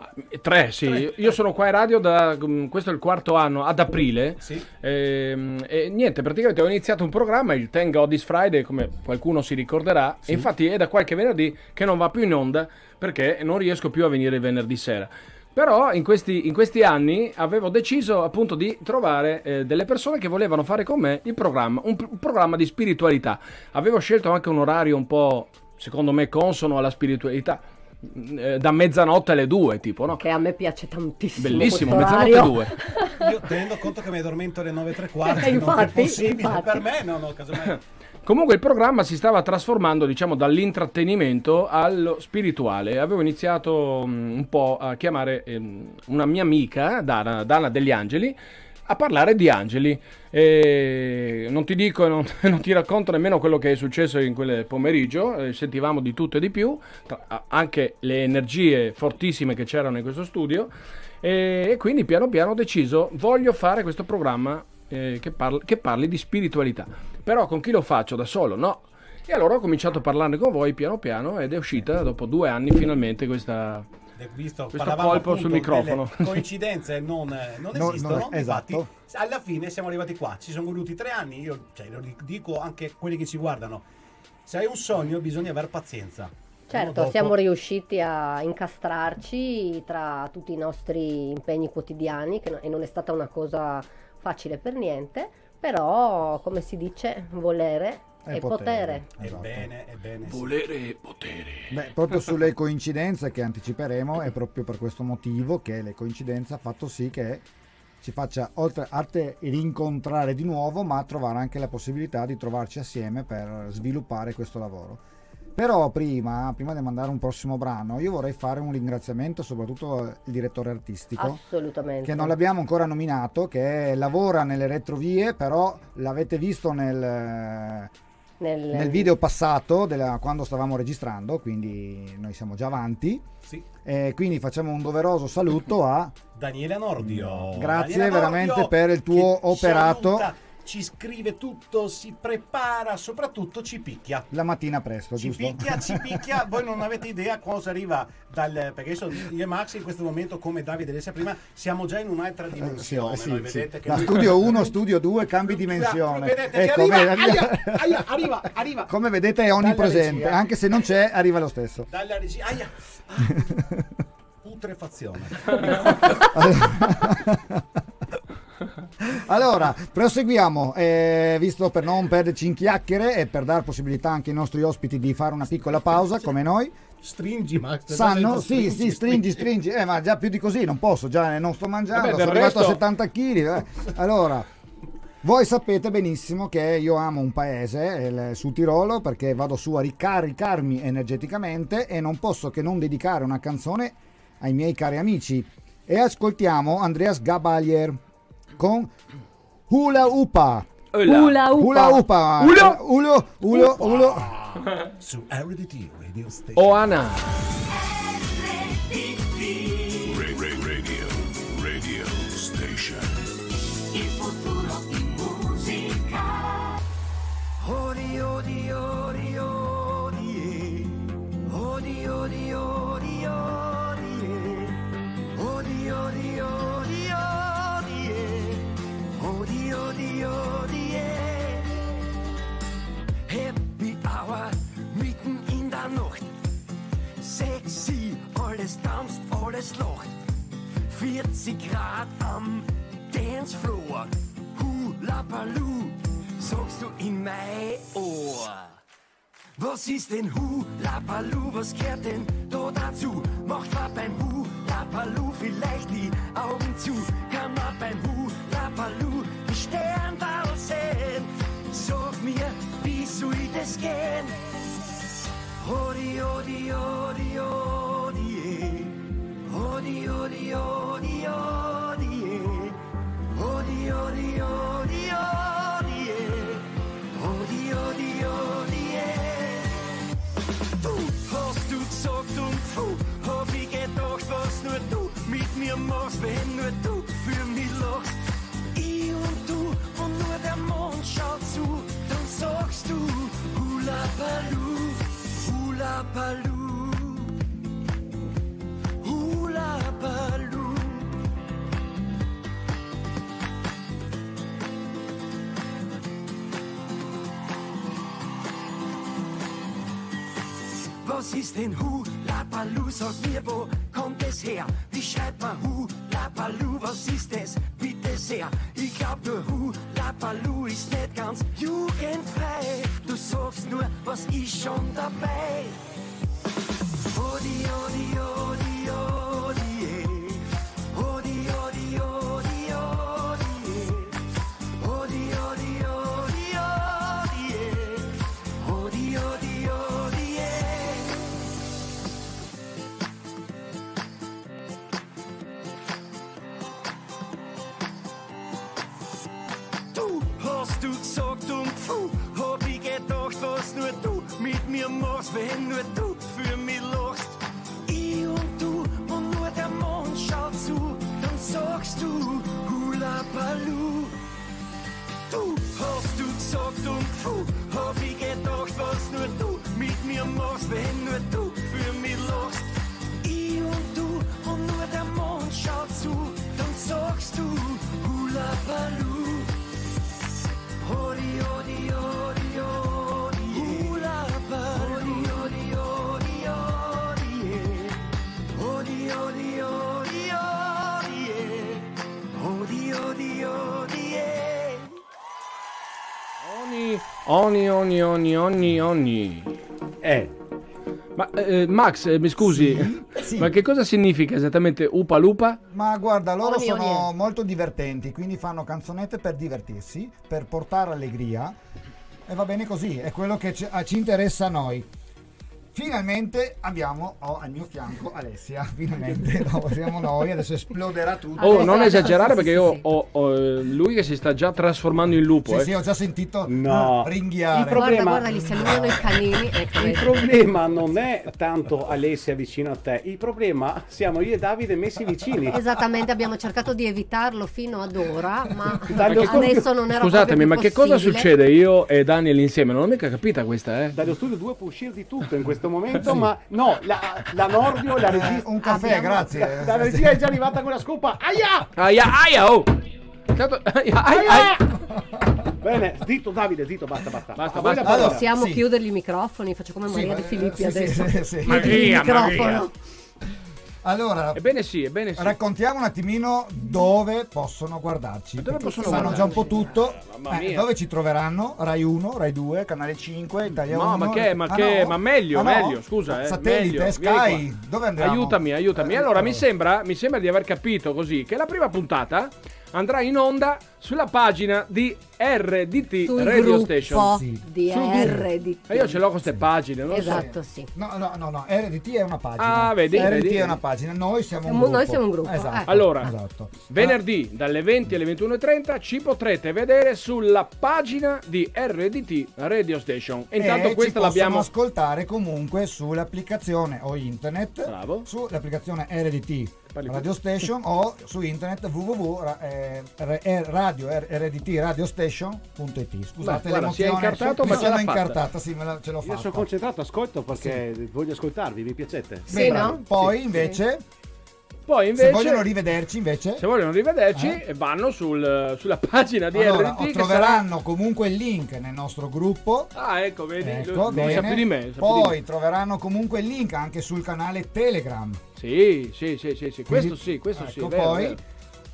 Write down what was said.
Tre, sì. Tre. Io sono qua in radio da mm, questo è il quarto anno, ad aprile. Sì. Ehm, E, niente, praticamente ho iniziato un programma, il Thank God is Friday, come qualcuno si ricorderà. E infatti è da qualche venerdì che non va più in onda perché non riesco più a venire il venerdì sera. Però in questi, in questi anni avevo deciso appunto di trovare eh, delle persone che volevano fare con me il programma, un, un programma di spiritualità. Avevo scelto anche un orario un po', secondo me, consono alla spiritualità, eh, da mezzanotte alle due, tipo, no? che a me piace tantissimo Bellissimo, mezzanotte orario. due. Io tenendo conto che mi addormento alle 9 e tre quarti, non è Infatti, possibile infatti. per me, no, no, casomai. Comunque il programma si stava trasformando, diciamo, dall'intrattenimento allo spirituale. Avevo iniziato mm, un po' a chiamare ehm, una mia amica, Dana, Dana degli Angeli, a parlare di angeli. E non ti dico, non, non ti racconto nemmeno quello che è successo in quel pomeriggio, eh, sentivamo di tutto e di più, anche le energie fortissime che c'erano in questo studio. E, quindi piano piano ho deciso, voglio fare questo programma eh, che, parli, che parli di spiritualità. Però con chi lo faccio? Da solo? No. E allora ho cominciato a parlarne con voi piano piano ed è uscita dopo due anni finalmente questa, e visto, Questo parlavamo colpo sul microfono. coincidenze non, non No, esistono, no, infatti esatto. alla fine siamo arrivati qua, ci sono voluti tre anni, io cioè, lo dico anche a quelli che ci guardano, se hai un sogno bisogna avere pazienza. Certo, Dopo- siamo riusciti a incastrarci tra tutti i nostri impegni quotidiani che no- e non è stata una cosa facile per niente, però come si dice, volere È e potere. potere. Esatto. Ebbene, ebbene. sì. Volere e potere. Beh, proprio sulle coincidenze che anticiperemo è proprio per questo motivo che le coincidenze ha fatto sì che ci faccia oltre arte rincontrare di nuovo, ma trovare anche la possibilità di trovarci assieme per sviluppare questo lavoro. Però prima, prima di mandare un prossimo brano, io vorrei fare un ringraziamento soprattutto al direttore artistico Assolutamente. che non l'abbiamo ancora nominato, che lavora nelle retrovie, però l'avete visto nel, nel, nel video passato della- quando stavamo registrando, quindi noi siamo già avanti. Sì. E quindi facciamo un doveroso saluto a Daniele Nordio. Grazie Daniele veramente Nordio, per il tuo operato. aiuta, ci scrive tutto, si prepara, soprattutto ci picchia. la mattina presto, Ci giusto? picchia, ci picchia, voi non avete idea cosa arriva dal... perché adesso io e Max in questo momento, come Davide diceva prima, siamo già in un'altra Eh, dimensione. eh, sì, noi sì. vedete Da lui- studio 1, studio 2, cambi dimensione. Vedete che Ecco, arriva, vedi- aia, aia, arriva, arriva. Come vedete è onnipresente, regia. anche se non c'è arriva lo stesso. Dalla regia, aia. Ah. Putrefazione. Allora, proseguiamo, eh, visto per non perderci in chiacchiere e per dare possibilità anche ai nostri ospiti di fare una piccola pausa come noi. Stringi, Max. Sanno? Sì, sì, stringi, stringi. Eh, ma già più di così non posso, già non sto mangiando, Vabbè, sono del arrivato a resto- 70 kg. Allora, voi sapete benissimo che io amo un paese, il Sud Tirolo, perché vado su a ricaricarmi energeticamente e non posso che non dedicare una canzone ai miei cari amici. E ascoltiamo Andreas Gabalier con Hula Upa. Hula Upa. Hula Upa. Hula- Ulo, ulo, ulo. Su RDT Radio Station. Radio, radio station. Il futuro in musica. Odi, odi, odi, odi, odi, Happy Hour mitten in der Nacht. Sexy, alles tanzt, alles lacht. 40 Grad am Dancefloor. Hula Baloo, sagst du in mein Ohr. Was ist denn Hula Baloo, was gehört denn da dazu? Macht man beim Hula Baloo vielleicht die Augen zu? Kann das gehen? Odi, odi, odi, odi, eh. odi, odi, odi, odi, eh. odi, odi, odi, odi, eh. odi, odi, odi. Du hast du gesagt und puh, hab ich gedacht, was nur du mit mir machst, wenn nur du für mich lachst. Und du und nur der Mond schaut zu, dann sagst du Hula Baloo, Hula Baloo, Hula Baloo. Was ist denn Hula Baloo? Sag mir, wo kommt es her? Wie schreibt man Hula Baloo? Was ist es? Bitte sehr. Ich glaub nur Hula Baloo ist nicht ganz jugendfrei. Du sagst nur, was ist schon dabei? Odi, odi, odi, odi, wenn nur du für mich lachst. Ich und du und nur der Mond schaut zu, dann sagst du Hula Baloo. Du hast du gesagt und puh, hab ich gedacht, was nur du mit mir machst, wenn nur du für mich lachst. Wie und du und nur der Mond schaut zu, dann sagst du Hula Baloo. Hodi, hodi, hodi, hodi, Hula Baloo. Oni, oni, oni, oni, oni, oni. Eh. Ma eh, Max, eh, mi scusi, ma che cosa significa esattamente Upa Lupa? Ma guarda, loro Ogni, sono ogni. molto divertenti, quindi fanno canzonette per divertirsi, per portare allegria e va bene così, è quello che ci, ci interessa a noi. Finalmente abbiamo ho al mio fianco Alessia, finalmente no, siamo noi, adesso esploderà tutto. Oh, non esagerare sì, perché sì, io sì. ho, ho, eh, lui che si sta già trasformando in lupo. Sì, eh. sì, ho già sentito No. ringhiare. Il problema- Guarda, guarda, gli i canini. Ecco, Il vedi. problema non è tanto Alessia vicino a te, il problema siamo io e Davide messi vicini. Esattamente, abbiamo cercato di evitarlo fino ad ora, ma Dallo adesso studio- non era Scusatemi, ma che cosa succede io e Daniel insieme? Non l'ho mica capita questa, eh. Dallo studio 2 può uscire di tutto in questo momento, ma no, la, la Nordio, la Eh, regista, un caffè, Abbiamo- grazie. la regia è già arrivata con la scopa. Aia! Aia, aia, oh! Aia, aia, aia. Bene, zitto Davide, zitto, basta, basta. Basta, la basta. parola. Possiamo Sì. chiudergli i microfoni, faccio come Sì, Maria ma- De Filippi sì, sì, adesso. sì, sì. Maria, microfono. Allora, Ebbene sì, ebbene sì. raccontiamo un attimino dove possono guardarci. Dove possono sanno guardarci? già un po' tutto. Eh, mia. dove ci troveranno? Rai 1, Rai 2, Canale 5, Italia No, 1. ma che, ma Ah, che, no? ma meglio, Ah, no? meglio, scusa, eh. Satellite, meglio. Sky, dove andiamo? Aiutami, aiutami. Eh, Allora, mi eh. sembra, mi sembra di aver capito così che la prima puntata andrà in onda sulla pagina di RDT Sul Radio Station. Sì. di Sul RDT. E io ce l'ho con queste pagine, non lo so. Esatto, sì. No, no, no, no, RDT è una pagina. Ah, vedi, RDT vedi. è una pagina, noi siamo un Siamo- gruppo. noi siamo un gruppo, Esatto. ecco. Allora, esatto. Venerdì dalle 20 alle 21.30 ci potrete vedere sulla pagina di RDT Radio Station. E intanto e questa ci l'abbiamo. possono ascoltare comunque sull'applicazione o internet Bravo. sull'applicazione RDT. Radio Station o su internet www.rdtradiostation.it scusate Beh, guarda, si è l'emozione incartato, mi ma ce sono incartata sì me la, ce l'ho Io fatta sono concentrato, ascolto perché voglio ascoltarvi, mi piacete. Sì, Bene, no? poi Sì. invece Poi se invece, vogliono rivederci invece se vogliono rivederci, Eh? vanno sul- sulla pagina di allora, RDT. troveranno comunque il link nel nostro gruppo sarà- Ah, ecco, vedi, Ecco, lui, lui bene. sa più di me. sa più di Poi me. troveranno comunque il link anche sul canale Telegram. Sì, sì, sì, sì, sì. Quindi- questo sì, questo sì. ecco, vero, poi vero.